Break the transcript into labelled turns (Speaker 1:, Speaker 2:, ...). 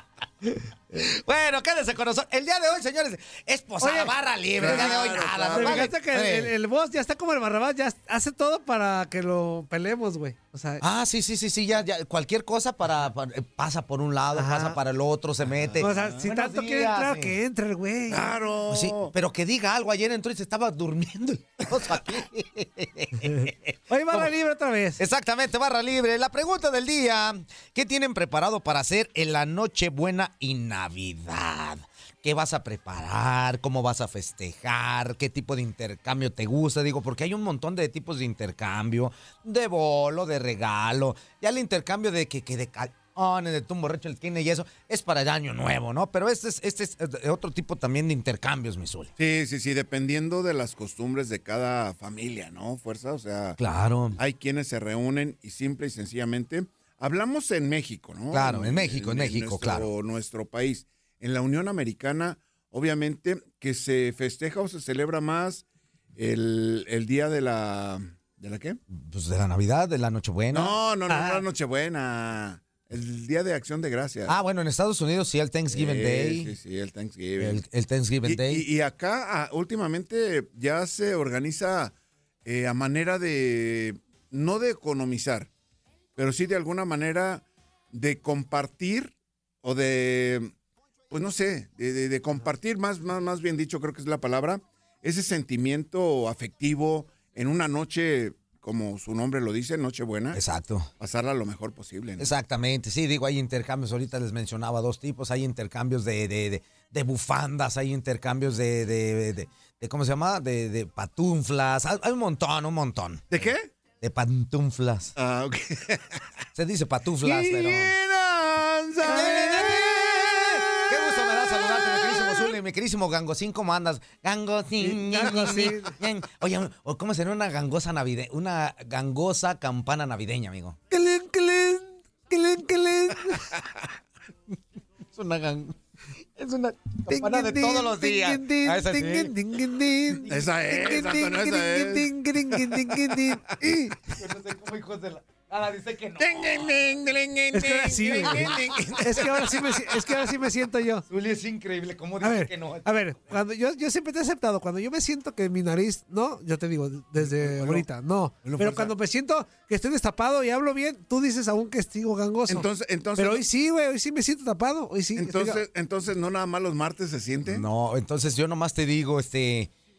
Speaker 1: Bueno, quédense con nosotros. El día de hoy, señores, es posada
Speaker 2: Oye,
Speaker 1: barra libre. El día de hoy
Speaker 3: claro,
Speaker 1: nada.
Speaker 3: claro.
Speaker 1: nos
Speaker 2: ¿Te
Speaker 1: vale.
Speaker 2: fijaste que el, el, el boss ya está como el barrabás? Ya hace todo para que lo peleemos, güey. O sea,
Speaker 1: Ah, sí, sí, sí, sí, ya, ya, cualquier cosa para, para- eh, pasa por un lado,
Speaker 2: Ajá.
Speaker 1: pasa para el otro, se mete.
Speaker 2: o sea si
Speaker 1: Buenos
Speaker 2: tanto quiere
Speaker 1: días,
Speaker 2: entrar,
Speaker 1: sí.
Speaker 2: que entre el güey.
Speaker 3: Claro.
Speaker 1: Pues sí, pero que diga algo, ayer entró y se estaba durmiendo el oso aquí.
Speaker 2: Hoy va la libre otra vez.
Speaker 1: Exactamente, barra libre. La pregunta del día, ¿qué tienen preparado para hacer en la Nochebuena y Navidad? ¿Qué vas a preparar? ¿Cómo vas a festejar? ¿Qué tipo de intercambio te gusta? Digo, porque hay un montón de tipos de intercambio, de bolo, de regalo, ya el intercambio de que, que de... ca- canciones de Tumbo Recho el Kine y eso. Es para el año nuevo, ¿no? Pero este es, este es eh, otro tipo también de intercambios, mi Zuli.
Speaker 3: Sí, sí, sí, dependiendo de las costumbres de cada familia, ¿no? Fuerza, o sea,
Speaker 1: Claro.
Speaker 3: hay quienes se reúnen y simple y sencillamente hablamos en México, ¿no?
Speaker 1: Claro, en México, en México,
Speaker 3: nuestro-
Speaker 1: claro.
Speaker 3: Nuestro país. En la Unión Americana, obviamente, que se festeja o se celebra más el, el día de la. ¿De la qué?
Speaker 1: Pues de la Navidad, de la Nochebuena.
Speaker 3: No, no, no,
Speaker 2: Ah.
Speaker 3: la Nochebuena. El día de Acción de Gracias.
Speaker 1: Ah, bueno, en Estados Unidos sí, el Thanksgiving
Speaker 3: Sí,
Speaker 1: Day.
Speaker 3: Sí, sí, el Thanksgiving.
Speaker 1: El, el Thanksgiving
Speaker 3: Y-
Speaker 1: Day.
Speaker 3: Y, y acá ah, últimamente ya se organiza eh, a manera de, no de economizar, pero sí de alguna manera de compartir o de, pues no sé, de, de- de compartir, más, más, más bien dicho creo que es la palabra, ese sentimiento afectivo en una noche, como su nombre lo dice, Nochebuena,
Speaker 1: Exacto.
Speaker 3: pasarla lo mejor posible. ¿no?
Speaker 1: Exactamente, sí, digo, hay intercambios, ahorita les mencionaba dos tipos, hay intercambios de, de, de- de bufandas, hay intercambios de, de, de- de- ¿cómo se llama? De, de patunflas, hay hay un montón, un montón.
Speaker 3: ¿De qué?
Speaker 1: De patunflas.
Speaker 3: Ah, ok.
Speaker 1: Se dice patuflas, pero... Qué gusto me da saludarte, mi querísimo Zuli, mi querísimo Gangosín, ¿cómo andas? Gangosín.
Speaker 2: Sí,
Speaker 1: ña, ña,
Speaker 2: Gangosín.
Speaker 1: ña, ña. Oye, o ¿cómo será una gangosa navideña? Una gangosa campana navideña, amigo.
Speaker 2: Clen, clen, clen, clen.
Speaker 1: Es una gan- Es una
Speaker 2: Ting,
Speaker 1: campana de
Speaker 2: ting,
Speaker 1: todos los
Speaker 2: ting,
Speaker 1: días.
Speaker 2: ting, ting,
Speaker 1: Ah, esa sí.
Speaker 2: ting, ting, ting, ting.
Speaker 3: Esa es,
Speaker 2: Ting, ting,
Speaker 3: Antonio, esa
Speaker 2: ting,
Speaker 3: es.
Speaker 2: ting, ting, ting, ting, ting, ting. Eh,
Speaker 1: Yo no sé cómo hijos de la. Ahora dice que no.
Speaker 2: Es que ahora sí, güey. Es que ahora sí me, es que ahora sí me siento yo.
Speaker 1: Zuli es increíble. ¿Cómo
Speaker 2: A
Speaker 1: dice
Speaker 2: ver,
Speaker 1: que no?
Speaker 2: a ver, cuando yo, yo siempre te he aceptado. Cuando yo me siento que mi nariz, no, yo te digo desde ahorita, no.
Speaker 3: bueno,
Speaker 2: Pero
Speaker 3: fuerza.
Speaker 2: cuando me siento que estoy destapado y hablo bien, tú dices aún que estigo gangoso.
Speaker 3: Entonces, entonces,
Speaker 2: Pero hoy sí, güey, hoy sí me siento tapado. Hoy sí. estoy ga-
Speaker 3: Entonces, entonces no nada más los martes se siente.
Speaker 1: No, entonces yo nomás te digo, este.